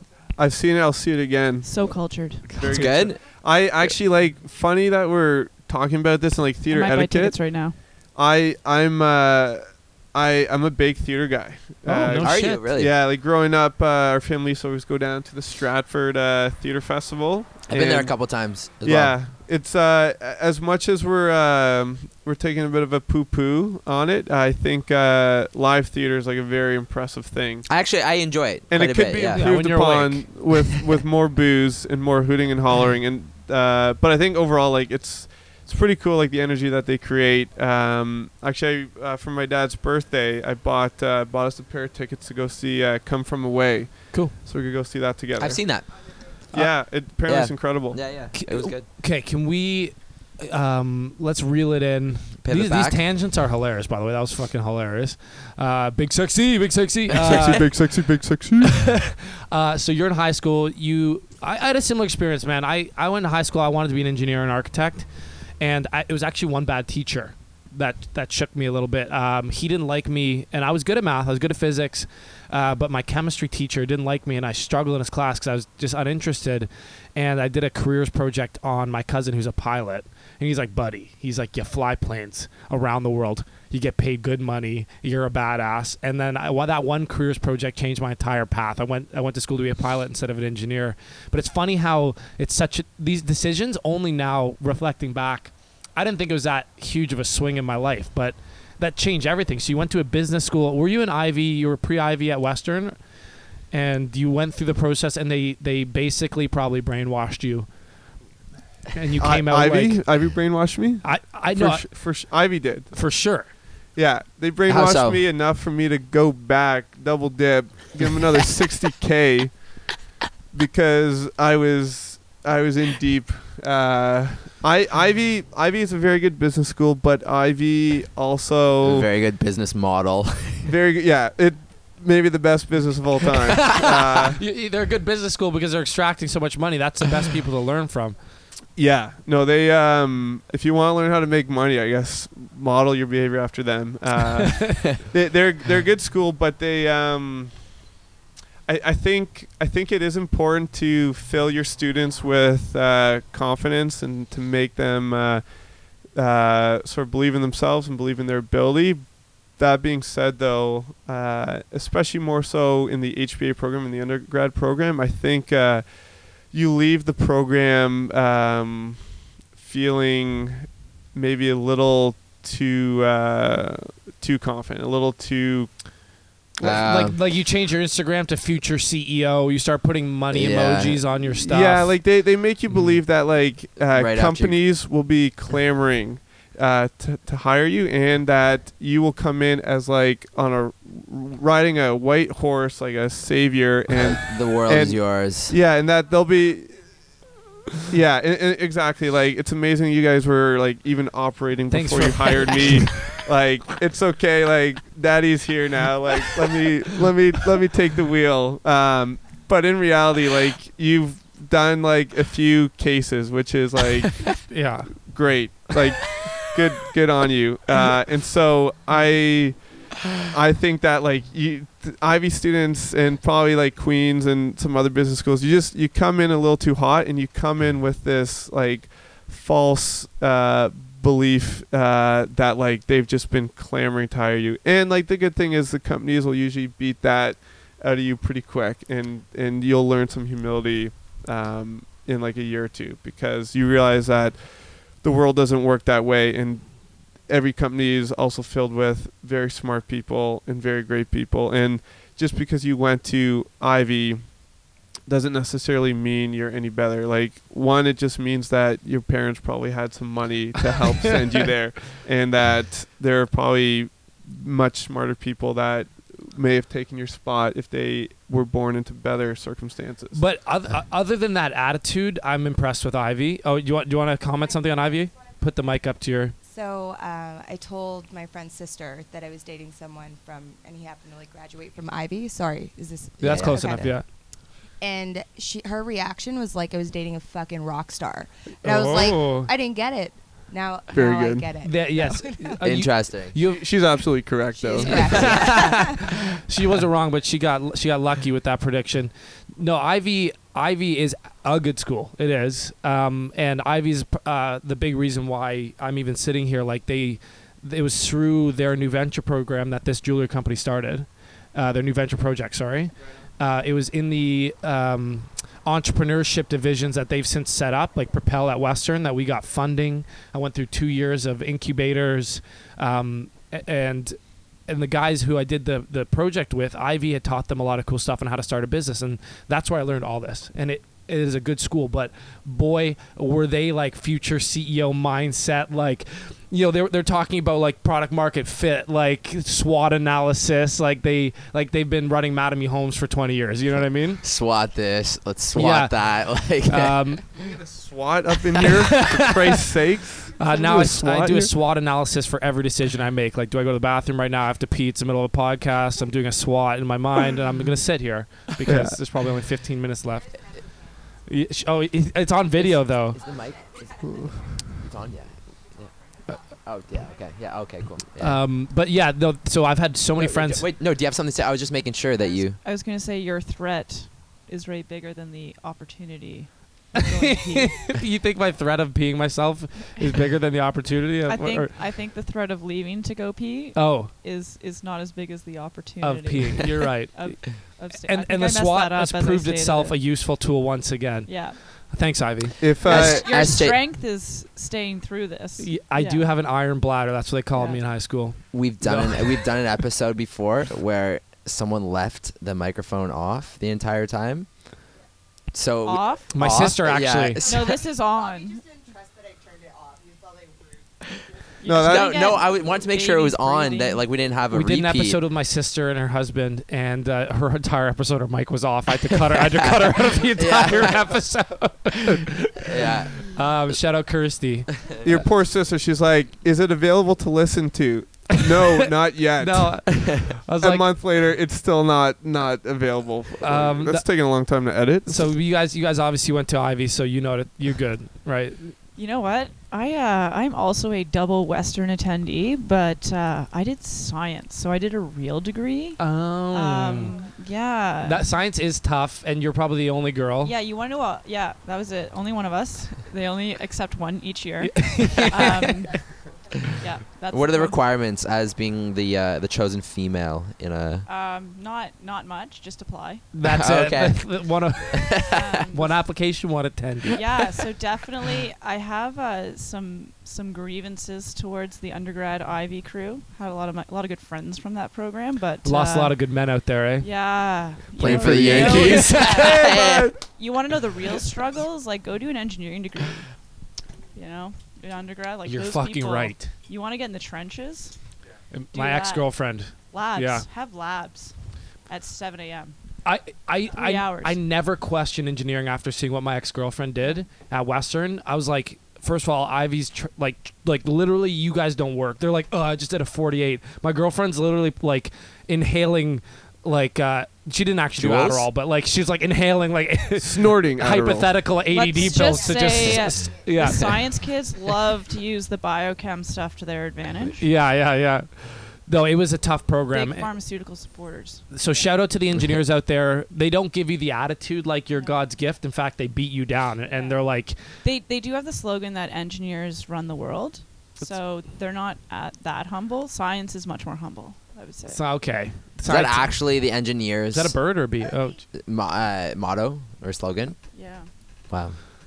I've seen it. I'll see it again. So cultured. Very It's good. I actually like funny that we're talking about this in like theater I might buy etiquette. tickets right now. I I'm uh I I'm a big theater guy. Oh, Uh, no Are shit. you really? Yeah, like growing up, uh, our family used to always go down to the Stratford uh, Theater Festival. I've been there a couple times. As Yeah, Well. it's uh, as much as we're um, we're taking a bit of a poo poo on it. I think uh, live theater is like a very impressive thing, I actually I enjoy it. and quite it a could bit, be yeah. Yeah, improved when upon awake. with with more booze and more hooting and hollering. And uh, but I think overall, like it's it's pretty cool, like the energy that they create. Um, actually, uh, for my dad's birthday, I bought uh, bought us a pair of tickets to go see uh, Come From Away. Cool. So we could go see that together. I've seen that. Yeah, it apparently Yeah. it's incredible. Yeah, yeah. It was good. Okay, can we? Um, let's reel it in. These, these tangents are hilarious, by the way. That was fucking hilarious. Uh, big sexy, big sexy. big sexy, Uh, big, sexy, big, sexy. uh, so you're in high school. You, I, I had a similar experience, man. I, I went to high school. I wanted to be an engineer and architect, and I, it was actually one bad teacher that that shook me a little bit. Um, he didn't like me, and I was good at math. I was good at physics, uh, but my chemistry teacher didn't like me, and I struggled in his class because I was just uninterested. And I did a careers project on my cousin who's a pilot, and he's like, "Buddy," he's like, "You fly planes around the world. You get paid good money. You're a badass." And then I, well, that one careers project changed my entire path. I went I went to school to be a pilot instead of an engineer. But it's funny how it's such a, these decisions only now reflecting back. I didn't think it was that huge of a swing in my life, but that changed everything. So you went to a business school. Were you an Ivey? You were pre-Ivey at Western, and you went through the process, and they they basically probably brainwashed you, and you came I- out Ivey, like Ivey brainwashed me. I I for, know sh- for sh- Ivey did. for sure. Yeah, they brainwashed so? me enough for me to go back, double dip, give them another 60k because I was I was in deep. Uh, I Ivey Ivey is a very good business school, but Ivey also Very good business model. very good. Yeah, it maybe the best business of all time. uh, You- you- they're a good business school because they're extracting so much money. That's the best people to learn from. Yeah, no, they um, if you want to learn how to make money, I guess model your behavior after them. Uh, they, they're they're a good school, but they um, I, I think I think it is important to fill your students with uh, confidence and to make them uh, uh, sort of believe in themselves and believe in their ability. That being said, though, uh, especially more so in the HBA program in the undergrad program, I think uh, you leave the program um, feeling maybe a little too uh, too confident, a little too Uh, like like you change your Instagram to future CEO. You start putting money Yeah. emojis on your stuff. Yeah, like they, they make you Mhm. believe that like uh, Right companies will be clamoring uh, to to hire you, and that you will come in as like on a riding a white horse like a savior, and the world is yours. yeah, and that they'll be yeah, i- i- exactly. Like it's amazing you guys were like even operating Thanks before for- you hired me. like it's okay. Like daddy's here now. Like let me let me let me take the wheel. Um, but in reality, like you've done like a few cases, which is like Yeah. great. Like good good on you. Uh, and so I I think that like you Ivey students and probably like Queens and some other business schools, you just you come in a little too hot and you come in with this like false uh belief uh that like they've just been clamoring to hire you. And like the good thing is the companies will usually beat that out of you pretty quick and and you'll learn some humility um in like a year or two because you realize that the world doesn't work that way and every company is also filled with very smart people and very great people. And just because you went to Ivey doesn't necessarily mean you're any better. Like one it just means that your parents probably had some money to help send you there and that there are probably much smarter people that may have taken your spot if they were born into better circumstances But other, other than that attitude, I'm impressed with Ivey. Oh, you want do you want to comment something on Ivey? Put the mic up to your. So uh, I told my friend's sister that I was dating someone from, and he happened to like graduate from Ivey. Sorry, is this? Yeah, that's close okay. enough. Yeah. And she, her reaction was like I was dating a fucking rock star, and I was like, Oh. I didn't get it. Now, Very now I good. get it. That- yes. Uh, you- Interesting. you, she's absolutely correct though She's correct. she wasn't wrong, but she got she got lucky with that prediction. No, Ivey Ivey is a good school. It is, um, and Ivey's uh, the big reason why I'm even sitting here. Like they, it was through their new venture program that this jewelry company started. Uh, their new venture project. Sorry, uh, it was in the um, entrepreneurship divisions that they've since set up, like Propel at Western, that we got funding. I went through two years of incubators, um, and and the guys who I did the the project with, Ivey had taught them a lot of cool stuff on how to start a business, and that's where I learned all this. And it, it is a good school, but boy, were they like future CEO mindset, like you know they're they're talking about like product market fit, like SWOT analysis, like they like they've been running Mattamy Homes for 20 years. You know what I mean? SWAT this. Let's SWAT Yeah. that. Like Um, a SWAT up in here for Christ's sakes. Uh, Do now I, SWOT do a here? SWOT analysis for every decision I make. Like, do I go to the bathroom right now? I have to pee. It's the middle of a podcast. I'm doing a SWOT in my mind, and I'm going to sit here because Yeah. there's probably only 15 minutes left. Oh, it's on video though. Is the mic? Is, it's on. Yeah. Yeah. Oh yeah. Okay. Yeah. Okay. Cool. Yeah. Um, but yeah, no, so I've had so many Wait, friends. Wait. No. Do you have something to say? I was just making sure that you. I was going to say your threat is way bigger than the opportunity. of going to pee. you think my threat of peeing myself is bigger than the opportunity? I think or- I think the threat of leaving to go pee oh, is is not as big as the opportunity of peeing. You're right. of, of sta- I and think and the messed SWOT that up has proved itself it. a useful tool once again. yeah. Thanks, Ivey. If uh, As- Your as strength is staying through this. Y- I do Yeah. have an iron bladder. That's what they called Yeah. me in high school. We've done No. an, we've done an episode before where someone left the microphone off the entire time. So Off? My Off? sister Yeah, actually. No, this is on. didn't trust that I turned it off. You thought I You No, just that- no, gotta no, get I w- wanted to make sure it was baby on. That like we didn't have a we repeat. did an episode with my sister and her husband, and uh, her entire episode, her mic was off. I had to cut her. I had to cut her out of the Yeah. entire episode. yeah. Um, shout out Kirsty. your poor sister, she's like, "Is it available to listen to?" no, not yet. No, I was a like, month later, it's still not not available. Um, That's th- taking a long time to edit. so you guys, you guys obviously went to Ivey, so you know that you're good, right? You know what? I uh, I'm also a double Western attendee, but uh, I did science, so I did a real degree. Oh, Um, yeah. that science is tough, and you're probably the only girl. yeah, you want to know what? Yeah, that was it. Only one of us. They only accept one each year. um, yeah. That's What are the requirements as being the uh, the chosen female in a? Um, not not much. Just apply. That's Okay. it. one, of- Um, one application, one attendee. yeah, so definitely, I have uh, some some grievances towards the undergrad Ivey crew. Had a lot of my, a lot of good friends from that program, but Lost a uh, lot of good men out there, eh? Yeah, you Playing know, for the Yankees. you want to know the real struggles? Like, go do an engineering degree. You know, in undergrad, like You're those fucking people- right. You want to get in the trenches? My ex girlfriend. Labs. Yeah. Have labs at 7 a.m. I I Three I, hours. I never questioned engineering after seeing what my ex girlfriend did at Western. I was like, first of all, Ivey's tr- like like literally, you guys don't work. They're like, oh, I just did a forty eight. My girlfriend's literally like inhaling. Like uh, she didn't actually Juuls? do Adderall, but like she's like inhaling like Snorting hypothetical ADD Let's pills just to say, just yeah The science kids love to use the biochem stuff to their advantage. yeah yeah yeah. No, it was a tough program. Big pharmaceutical supporters. So shout out to the engineers out there. They don't give you the attitude like you're God's gift. In fact, they beat you down, and they're like, They they do have the slogan that engineers run the world. So they're not at that humble. Science is much more humble, I would say. "So okay." Is that actually the engineers' Is that a bird or a bee? Oh, mo- uh, motto or slogan? yeah. Wow.